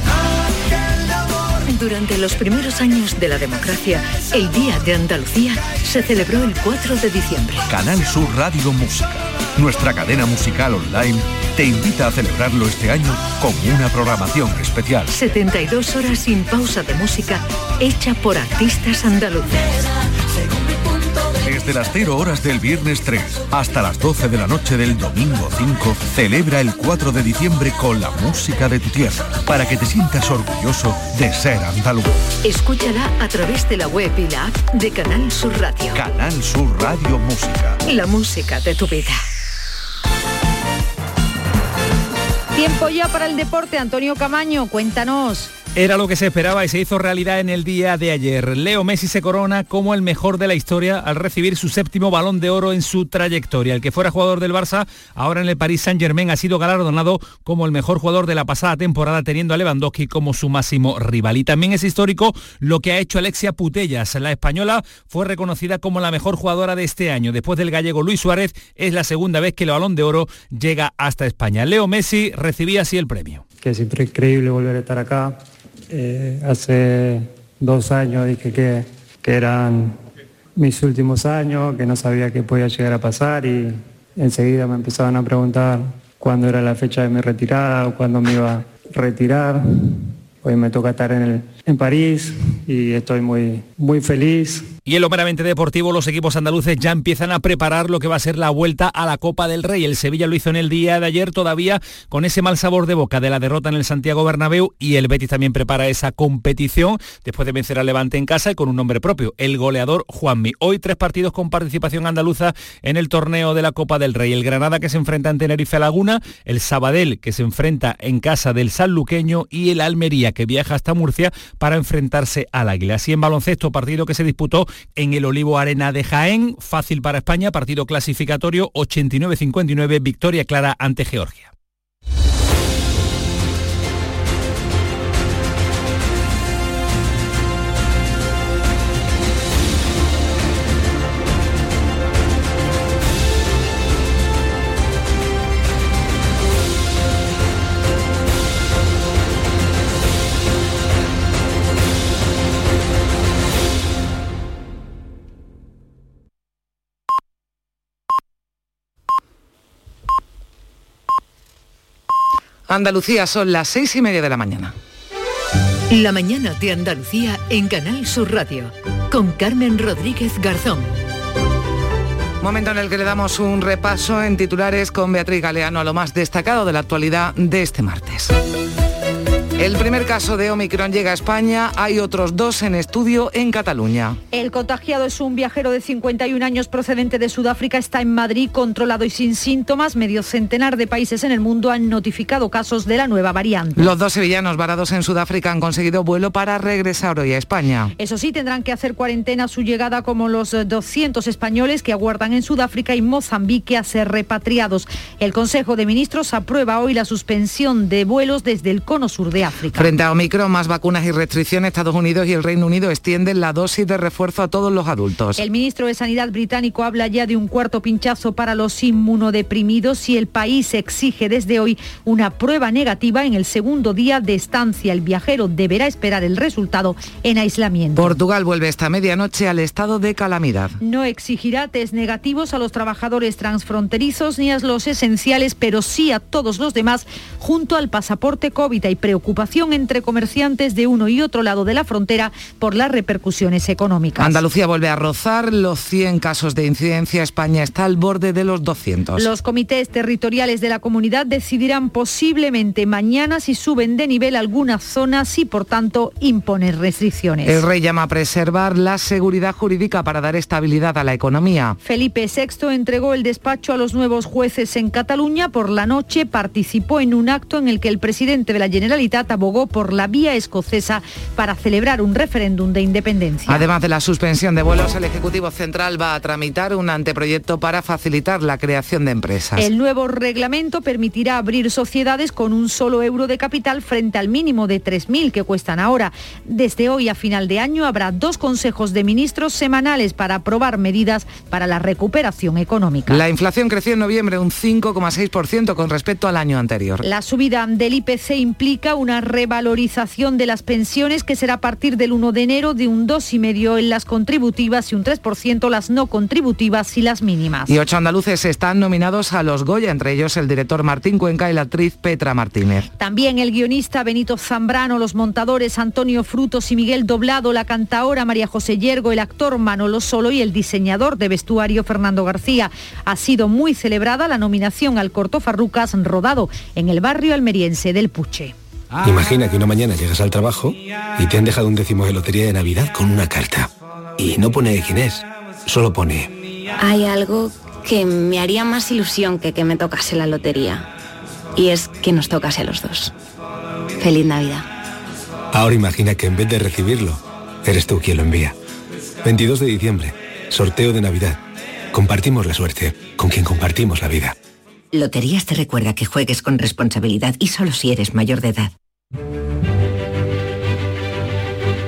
Durante los primeros años de la democracia, el Día de Andalucía se celebró el 4 de diciembre. Canal Sur Radio Música, nuestra cadena musical online, te invita a celebrarlo este año con una programación especial. 72 horas sin pausa de música hecha por artistas andaluces. Desde las 0 horas del viernes 3 hasta las 12 de la noche del domingo 5, celebra el 4 de diciembre con la música de tu tierra, para que te sientas orgulloso de ser andaluz. Escúchala a través de la web y la app de Canal Sur Radio. Canal Sur Radio Música. La música de tu vida. Tiempo ya para el deporte. Antonio Camaño, cuéntanos. Era lo que se esperaba y se hizo realidad en el día de ayer. Leo Messi se corona como el mejor de la historia al recibir su séptimo balón de oro en su trayectoria. El que fuera jugador del Barça, ahora en el Paris Saint Germain, ha sido galardonado como el mejor jugador de la pasada temporada, teniendo a Lewandowski como su máximo rival. Y también es histórico lo que ha hecho Alexia Putellas. La española fue reconocida como la mejor jugadora de este año. Después del gallego Luis Suárez, es la segunda vez que el balón de oro llega hasta España. Leo Messi recibía así el premio. Que siempre increíble volver a estar acá eh, hace dos años dije que, que eran mis últimos años, que no sabía qué podía llegar a pasar y enseguida me empezaban a preguntar cuándo era la fecha de mi retirada o cuándo me iba a retirar. Hoy me toca estar en, en París y estoy muy, muy feliz. Y en lo meramente deportivo, los equipos andaluces ya empiezan a preparar lo que va a ser la vuelta a la Copa del Rey. El Sevilla lo hizo en el día de ayer todavía con ese mal sabor de boca de la derrota en el Santiago Bernabéu y el Betis también prepara esa competición después de vencer al Levante en casa y con un nombre propio, el goleador Juanmi. Hoy tres partidos con participación andaluza en el torneo de la Copa del Rey. El Granada que se enfrenta en Tenerife Laguna, el Sabadell que se enfrenta en casa del Sanluqueño y el Almería que viaja hasta Murcia para enfrentarse al Águila. Así en baloncesto, partido que se disputó en el Olivo Arena de Jaén. Fácil para España, partido clasificatorio 89-59, victoria clara ante Georgia. Andalucía son las seis y media de la mañana. La mañana de Andalucía en Canal Sur Radio con Carmen Rodríguez Garzón. Momento en el que le damos un repaso en titulares con Beatriz Galeano a lo más destacado de la actualidad de este martes. El primer caso de Omicron llega a España, hay otros dos en estudio en Cataluña. El contagiado es un viajero de 51 años procedente de Sudáfrica, está en Madrid controlado y sin síntomas. Medio centenar de países en el mundo han notificado casos de la nueva variante. Los dos sevillanos varados en Sudáfrica han conseguido vuelo para regresar hoy a España. Eso sí, tendrán que hacer cuarentena a su llegada como los 200 españoles que aguardan en Sudáfrica y Mozambique a ser repatriados. El Consejo de Ministros aprueba hoy la suspensión de vuelos desde el cono sur de África. Frente a Omicron, más vacunas y restricciones, Estados Unidos y el Reino Unido extienden la dosis de refuerzo a todos los adultos. El ministro de Sanidad británico habla ya de un cuarto pinchazo para los inmunodeprimidos y el país exige desde hoy una prueba negativa en el segundo día de estancia. El viajero deberá esperar el resultado en aislamiento. Portugal vuelve esta medianoche al estado de calamidad. No exigirá test negativos a los trabajadores transfronterizos ni a los esenciales, pero sí a todos los demás junto al pasaporte COVID. Hay preocupación entre comerciantes de uno y otro lado de la frontera por las repercusiones económicas. Andalucía vuelve a rozar los 100 casos de incidencia. España está al borde de los 200. Los comités territoriales de la comunidad decidirán posiblemente mañana si suben de nivel algunas zonas y por tanto imponer restricciones. El rey llama a preservar la seguridad jurídica para dar estabilidad a la economía. Felipe VI entregó el despacho a los nuevos jueces en Cataluña. Por la noche participó en un acto en el que el presidente de la Generalitat abogó por la vía escocesa para celebrar un referéndum de independencia. Además de la suspensión de vuelos, el Ejecutivo Central va a tramitar un anteproyecto para facilitar la creación de empresas. El nuevo reglamento permitirá abrir sociedades con un solo euro de capital frente al mínimo de 3.000 que cuestan ahora. Desde hoy a final de año habrá dos consejos de ministros semanales para aprobar medidas para la recuperación económica. La inflación creció en noviembre un 5,6% con respecto al año anterior. La subida del IPC implica una revalorización de las pensiones que será a partir del 1 de enero de un 2,5% en las contributivas y un 3% las no contributivas y las mínimas. Y ocho andaluces están nominados a los Goya, entre ellos el director Martín Cuenca y la actriz Petra Martínez. También el guionista Benito Zambrano, los montadores Antonio Frutos y Miguel Doblado, la cantaora María José Yergo, el actor Manolo Solo y el diseñador de vestuario Fernando García. Ha sido muy celebrada la nominación al corto Farrucas rodado en el barrio almeriense del Puche. Imagina que una mañana llegas al trabajo y te han dejado un décimo de lotería de Navidad con una carta. Y no pone quién es, solo pone... Hay algo que me haría más ilusión que que me tocase la lotería. Y es que nos tocase a los dos. Feliz Navidad. Ahora imagina que en vez de recibirlo, eres tú quien lo envía. 22 de diciembre, sorteo de Navidad. Compartimos la suerte con quien compartimos la vida. Loterías te recuerda que juegues con responsabilidad y solo si eres mayor de edad. Thank you.